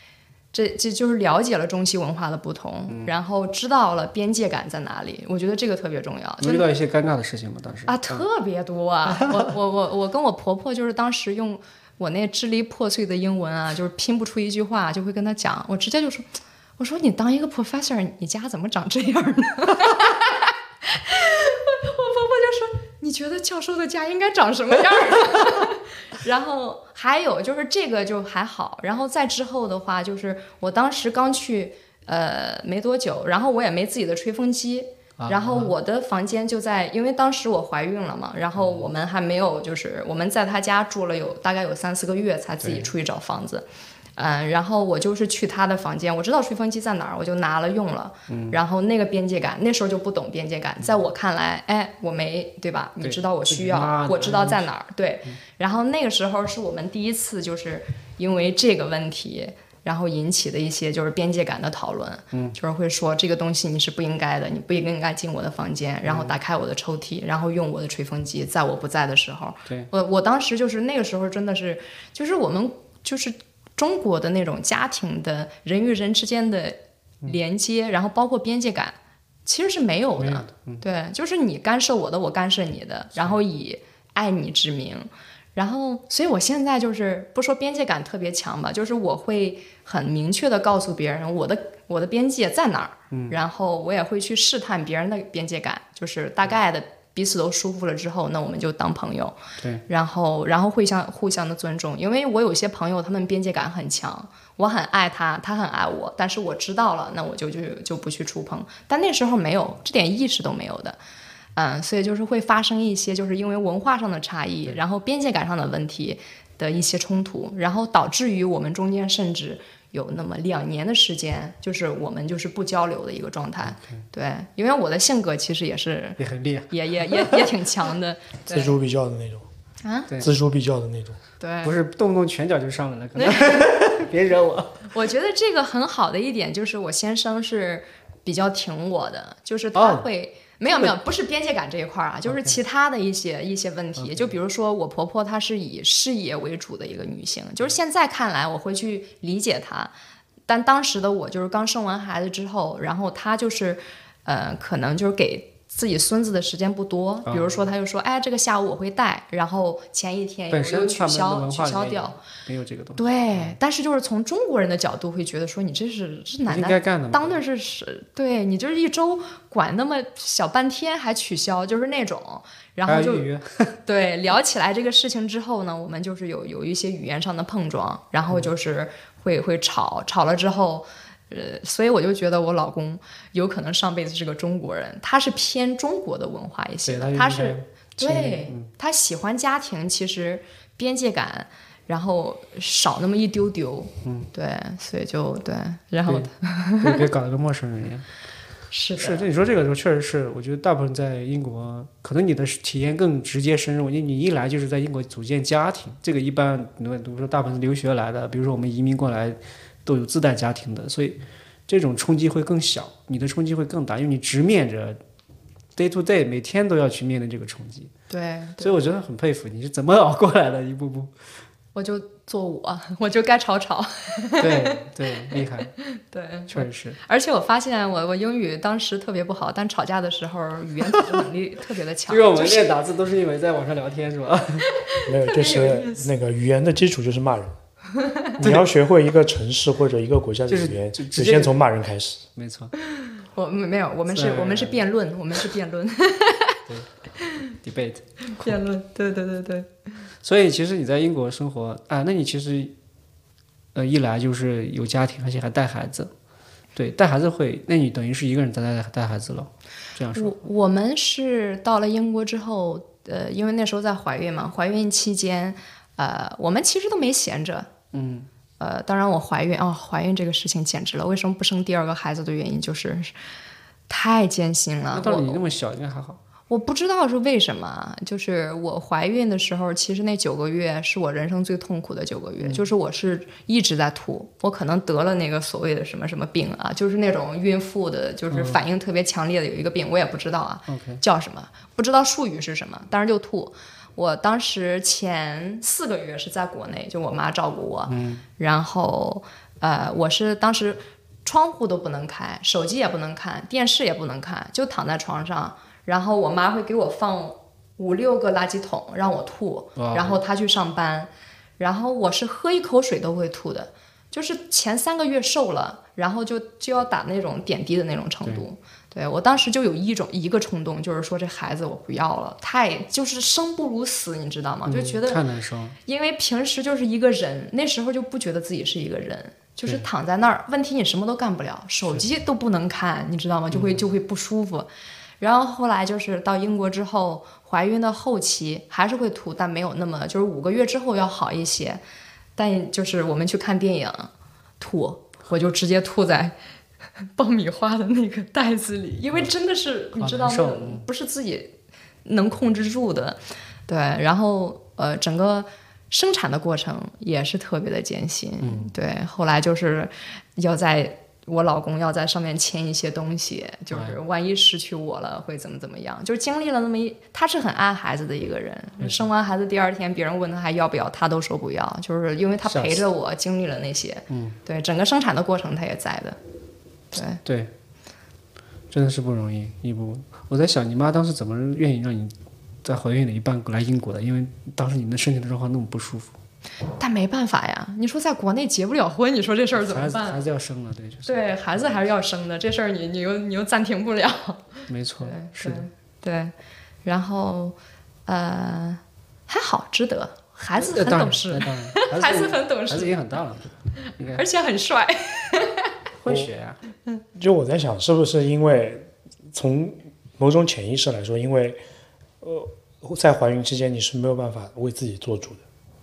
这这就是了解了中西文化的不同，然后知道了边界感在哪里。我觉得这个特别重要。你就遇到一些尴尬的事情吗？当时啊，特别多啊！我我我我跟我婆婆就是当时用我那支离破碎的英文啊，就是拼不出一句话，就会跟她讲，我直接就说，我说你当一个 professor，你家怎么长这样呢？我我婆 婆就说，你觉得教授的家应该长什么样儿？然后还有就是这个就还好，然后再之后的话，就是我当时刚去呃没多久，然后我也没自己的吹风机，啊然嗯后我的房间就在，因为当时我怀孕了嘛，然嗯后我们还没有，就是我们在他家住了有大概有三四个月，才自己出去找房子。嗯，然后我就是去他的房间，我知道吹风机在哪儿，我就拿了用了。嗯然后那个边界感，那时候就不懂边界感，在我看来，哎，我没对吧？你对知道我自己需妈要的，我知道在哪儿，对。然后那个时候是我们第一次就是因为这个问题，然后引起的一些就是边界感的讨论，嗯，就是会说这个东西你是不应该的，你不应该进我的房间，然后打开我的抽屉，然后用我的吹风机，在我不在的时候，对我我当时就是那个时候真的是，就是我们就是中国的那种家庭的人与人之间的连接，然后包括边界感，其实是没有的，嗯对，就是你干涉我的，我干涉你的，然后以爱你之名，然后，所以我现在就是不说边界感特别强吧，就是我会很明确的告诉别人我的我的边界在哪儿，然后我也会去试探别人的边界感，就是大概的彼此都舒服了之后，那我们就当朋友，对，然后然后互相互相的尊重，因为我有些朋友他们边界感很强，我很爱他，他很爱我，但是我知道了，那我就就就不去触碰，但那时候没有这点意识都没有的，嗯，所以就是会发生一些就是因为文化上的差异，然后边界感上的问题的一些冲突，然后导致于我们中间甚至有那么两年的时间，就是我们就是不交流的一个状态。对，因为我的性格其实也是也很厉害。也也也也挺强的，锱对铢必较的那种，啊，对锱铢必较的那种。对，不是动不动拳脚就上来了，可能 别惹我。我觉得这个很好的一点就是我先生是比较挺我的，就是他哦会、没有没有不是边界感这一块儿啊，就是其他的一些一些问题就比如说我婆婆她是以事业为主的一个女性，就是现在看来我会去理解她，但当时的我就是刚生完孩子之后，然后她就是呃可能就是给。自己孙子的时间不多，比哦如说他就说，哎，这个下午我会带，然后前一天本我又身取他们的消文取化里消面掉。没有这个东西，嗯对，但是就是从中国人的角度会觉得说，你这是这奶应奶该干的嘛。当的是是，对你就是一周管那么小半天还取消，就是那种，然还后啊要就预约对，聊起来这个事情之后呢，我们就是有有一些语言上的碰撞，然嗯后就是会会吵，吵了之后，呃，所以我就觉得我老公有可能上辈子是个中国人，他是偏中国的文化一些对的，就他应是该亲对、他喜欢家庭，其实边界感。然后少那么一丢丢，嗯，对，所以就对，然后对，别搞得跟陌生人一样。是的，是，那你说这个时候确实是，我觉得大部分在英国，可能你的体验更直接深入，因为你一来就是在英国组建家庭，这个一般你比如说大部分留学来的，比如说我们移民过来，都有自带家庭的，所以这种冲击会更小，你的冲击会更大，因为你直面着 day to day 每天都要去面临这个冲击，对，所以我真的很佩服你是怎么熬过来的，一步 步，我就做我， 我就该吵吵。对对，厉害，对，确实是，而且我发现我我英语当时特别不好，但吵架的时候语言组织能力特别的强 因。为我们练打字都是因为在网上聊天是吧？ 没 有，就是那个语言的基础就是骂人。你要学会一个城市或者一个国家的就是语言，就直就接先从骂人开始。没错我没有，我们是对我们是辩论，我们是辩论， ，debate。 辩论。 对对对对，所以其实你在英国生活啊，那你其实，呃，一来就是有家庭，而且还带孩子，对，带孩子会，那你等于是一个人在带带孩子了，这样说，我我们是到了英国之后，呃，因为那时候在怀孕嘛，怀孕期间，呃，我们其实都没闲着。嗯，呃，当然我怀孕啊、怀孕这个事情简直了，为什么不生第二个孩子的原因就是太艰辛了那。到啊我你那么小应该还好，我不知道是为什么，啊就是我怀孕的时候，其实那九个月是我人生最痛苦的九个月，就是我是一直在吐，我可能得了那个所谓的什么什么病啊，就是那种孕妇的，就是反应特别强烈的有一个病，我也不知道啊 OK 叫什么，不知道术语是什么，但是就吐。我当时前四个月是在国内，就我妈照顾我，然后呃，我是当时窗户都不能开，手机也不能看，电视也不能看，就躺在床上。然后我妈会给我放五六个垃圾桶让我吐，哇然后她去上班，然后我是喝一口水都会吐的，就是前三个月瘦了，然后就就要打那种点滴的那种程度。对我当时就有一种一个冲动，就是说这孩子我不要了，太就是生不如死，你知道吗？就觉得太难受了，因为平时就是一个人，那时候就不觉得自己是一个人，就是躺在那儿，问题你什么都干不了，手机都不能看，你知道吗？就会嗯就会不舒服。然后后来就是到英国之后，怀孕的后期还是会吐，但没有那么就是五个月之后要好一些。但就是我们去看电影，吐，我就直接吐在爆米花的那个袋子里，因为真的是你知道好吗难受嗯？不是自己能控制住的，对。然后呃，整个生产的过程也是特别的艰辛，对。后来就是要在。我老公要在上面签一些东西，就是万一失去我了会怎么怎么样，就是经历了那么一，他是很爱孩子的一个人。生完孩子第二天，别人问他还要不要，他都说不要，就是因为他吓陪着我经历了那些，对，整个生产的过程他也在的。对，对，真的是不容易，一步步。我在想，你妈当时怎么愿意让你在怀孕的一半来英国的？因为当时你的身体的状况那么不舒服，但没办法呀，你说在国内结不了婚，你说这事儿怎孩么子办？啊孩子要生了，对，就是，对孩子还是要生的，这事儿你你又你又暂停不了。没错，是的，对，然后呃还好，值得，孩子那很当然懂事那， 当然，孩子子很懂孩子事，也很大了，应该而且很帅。哦会学呀、就我在想，是不是因为从某种潜意识来说，因为呃，在怀孕期间你是没有办法为自己做主的。